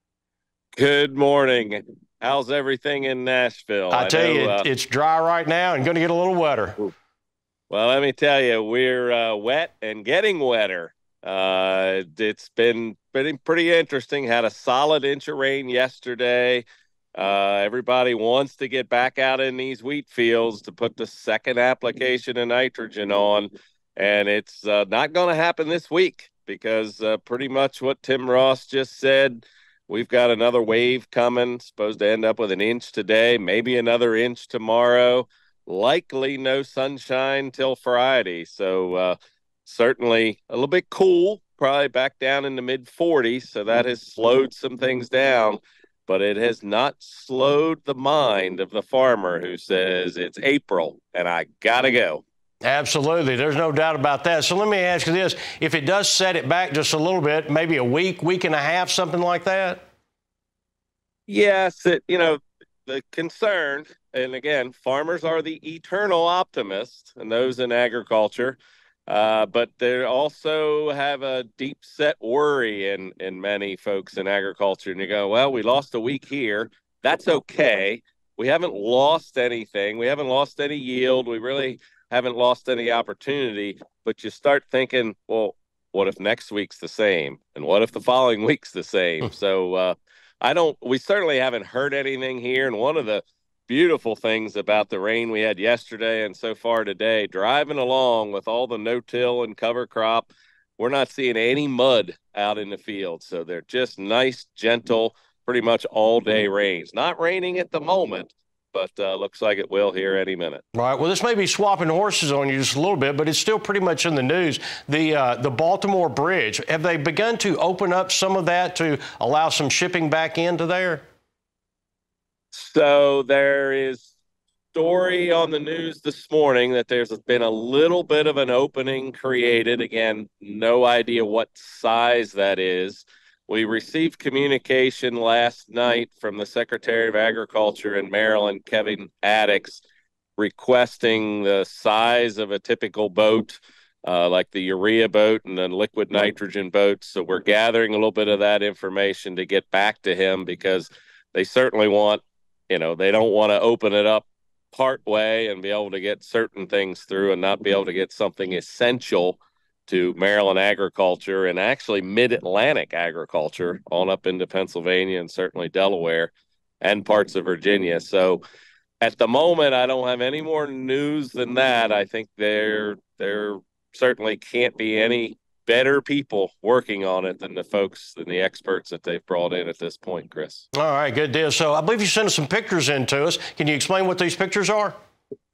Good morning. How's everything in Nashville? I, I tell know, you, uh, it's dry right now and going to get a little wetter. Well, let me tell you, we're uh, wet and getting wetter. Uh, it's been pretty, pretty interesting. Had a solid inch of rain yesterday. Uh, everybody wants to get back out in these wheat fields to put the second application of nitrogen on, and it's uh, not going to happen this week because uh, pretty much what Tim Ross just said – We've got another wave coming, supposed to end up with an inch today, maybe another inch tomorrow. Likely no sunshine till Friday. So, uh, certainly a little bit cool, probably back down in the mid 40s. So, that has slowed some things down, but it has not slowed the mind of the farmer who says it's April and I got to go. Absolutely. There's no doubt about that. So let me ask you this. If it does set it back just a little bit, maybe a week, week and a half, something like that? Yes. It, you know, the concern, and again, farmers are the eternal optimists and those in agriculture. Uh, but they also have a deep set worry in, in many folks in agriculture. And you go, well, we lost a week here. That's okay. We haven't lost anything. We haven't lost any yield. We really haven't lost any opportunity, but you start thinking, well, what if next week's the same? And what if the following week's the same? Hmm. so uh, I don't, we certainly haven't heard anything here. And one of the beautiful things about the rain we had yesterday and so far today, driving along with all the no till and cover crop, we're not seeing any mud out in the field. So they're just nice, gentle, pretty much all day rains. Not raining at the moment, but uh, looks like it will here any minute. Right. Well, this may be swapping horses on you just a little bit, but it's still pretty much in the news. The uh, the Baltimore Bridge have they begun to open up some of that to allow some shipping back into there? So there is story on the news this morning that there's been a little bit of an opening created. Again, no idea what size that is. We received communication last night from the Secretary of Agriculture in Maryland, Kevin Atticks, requesting the size of a typical boat, uh, like the urea boat and the liquid nitrogen boat. So we're gathering a little bit of that information to get back to him because they certainly want, you know, they don't want to open it up part way and be able to get certain things through and not be able to get something essential to Maryland agriculture and actually mid Atlantic agriculture on up into Pennsylvania and certainly Delaware and parts of Virginia. So at the moment, I don't have any more news than that. I think there there certainly can't be any better people working on it than the folks than the experts that they've brought in at this point, Chris. All right, good deal. So I believe you sent us some pictures in to us. Can you explain what these pictures are?